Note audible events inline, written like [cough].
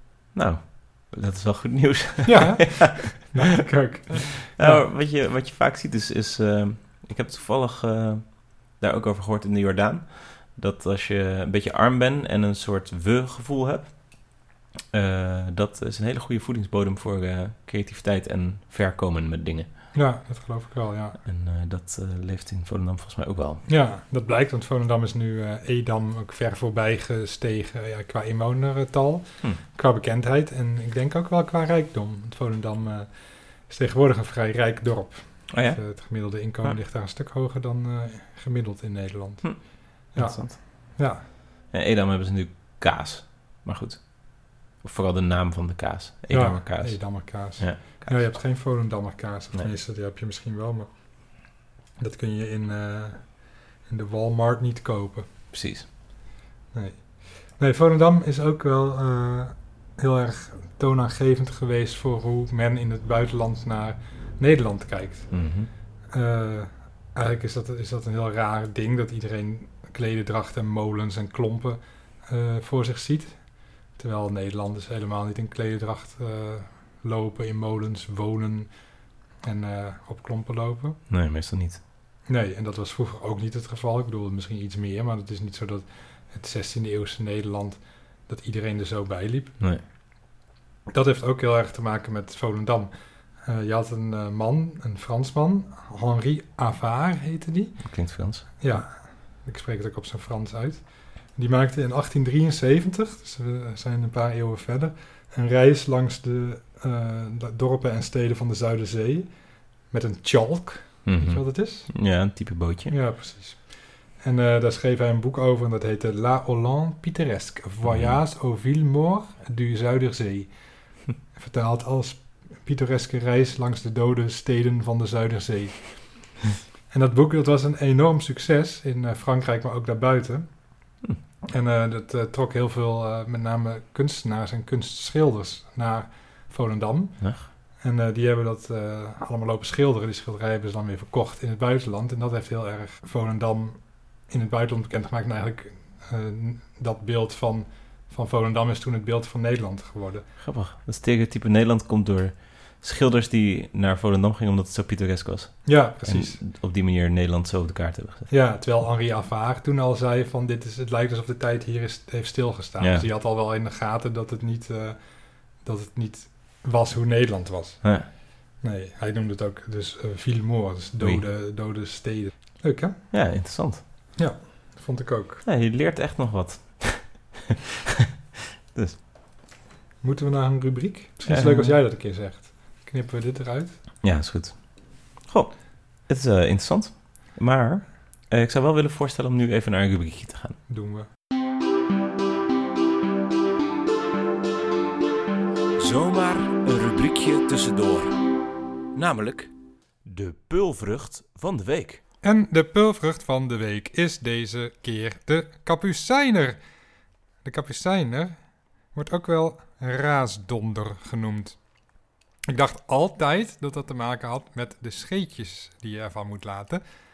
Nou, dat is wel goed nieuws. [laughs] Ja, hè? nou, ik ook. Nou, wat, je, wat je vaak ziet is... is eh, ik heb toevallig eh, daar ook over gehoord in de Jordaan. Dat als je een beetje arm bent en een soort we-gevoel hebt... eh, dat is een hele goede voedingsbodem voor eh, creativiteit en verkomen met dingen. Ja, dat geloof ik wel, ja. En eh, dat eh, leeft in Volendam volgens mij ook wel. Ja, dat blijkt, want Volendam is nu eh, Edam ook ver voorbij gestegen ja, qua inwonertal, Hm. qua bekendheid en ik denk ook wel qua rijkdom. Want Volendam eh, is tegenwoordig een vrij rijk dorp. Oh ja? Het, eh, het gemiddelde inkomen Ja. ligt daar een stuk hoger dan eh, gemiddeld in Nederland. Hm. Ja, Interessant. ja, Ja, Edam hebben ze natuurlijk kaas. Maar goed. Of vooral de naam van de kaas. Edammer kaas. Edammer kaas. Ja, kaas. Ja, je hebt geen Volendammer kaas, of Nee. tenminste, die heb je misschien wel, maar dat kun je in, eh, in de Walmart niet kopen. Precies. Nee. Nee, Volendam is ook wel eh, heel erg toonaangevend geweest voor hoe men in het buitenland naar Nederland kijkt. Mhm. Eh, eigenlijk is dat, is dat een heel raar ding dat iedereen klededrachten, molens en klompen eh, voor zich ziet. Terwijl Nederlanders helemaal niet in klededracht eh, lopen, in molens wonen en eh, op klompen lopen. Nee, meestal niet. Nee, en dat was vroeger ook niet het geval. Ik bedoel, misschien iets meer, maar het is niet zo dat het 16e eeuwse Nederland, dat iedereen er zo bij liep. Nee. Dat heeft ook heel erg te maken met Volendam. Eh, je had een eh, man, een Fransman, Henri Avard heette die. Dat klinkt Frans. Ja, ik spreek het ook op zijn Frans uit. Die maakte in 1873, dus we zijn een paar eeuwen verder, een reis langs de eh, de dorpen en steden van de Zuiderzee met een tjalk. Weet je Mhm. wat het is? Ja, een type bootje. Ja, precies. En eh, daar schreef hij een boek over en dat heette La Hollande Pittoresque. Voyage au Villemort du Zuiderzee. Vertaald als pittoreske reis langs de dode steden van de Zuiderzee. en dat boek dat was een enorm succes in eh, Frankrijk, maar ook daarbuiten. Hm. En eh, dat eh, trok heel veel, eh, met name kunstenaars en kunstschilders, naar Volendam. Ach. En eh, die hebben dat eh, allemaal lopen schilderen. Die schilderijen hebben ze dan weer verkocht in het buitenland. En dat heeft heel erg Volendam in het buitenland bekendgemaakt. En eigenlijk eh, dat beeld van, van Volendam is toen het beeld van Nederland geworden. Grappig. Dat stereotype Nederland komt door schilders die naar Volendam gingen omdat het zo pittoresk was. Ja, precies. En op die manier Nederland zo op de kaart hebben gezet. Ja, terwijl Henri Avaar toen al zei van dit is, het lijkt alsof de tijd hier is, heeft stilgestaan. Ja. Dus die had al wel in de gaten dat het niet, eh, dat het niet was hoe Nederland was. Ja. Nee, hij noemde het ook dus eh Villemort, dus dode, dode steden. Leuk hè? ja, interessant. Vond ik ook. Ja, je leert echt nog wat. Moeten we naar een rubriek? Misschien is het Eh. leuk als jij dat een keer zegt. Knippen we dit eruit? Ja, is goed. Goh, het is eh, interessant. Maar eh, ik zou wel willen voorstellen om nu even naar een rubriekje te gaan. Doen we. Zomaar een rubriekje tussendoor. Namelijk de pulvrucht van de week. En de pulvrucht van de week is deze keer de kapucijner. De kapucijner wordt ook wel raasdonder genoemd. Ik dacht altijd dat dat te maken had met de scheetjes die je ervan moet laten,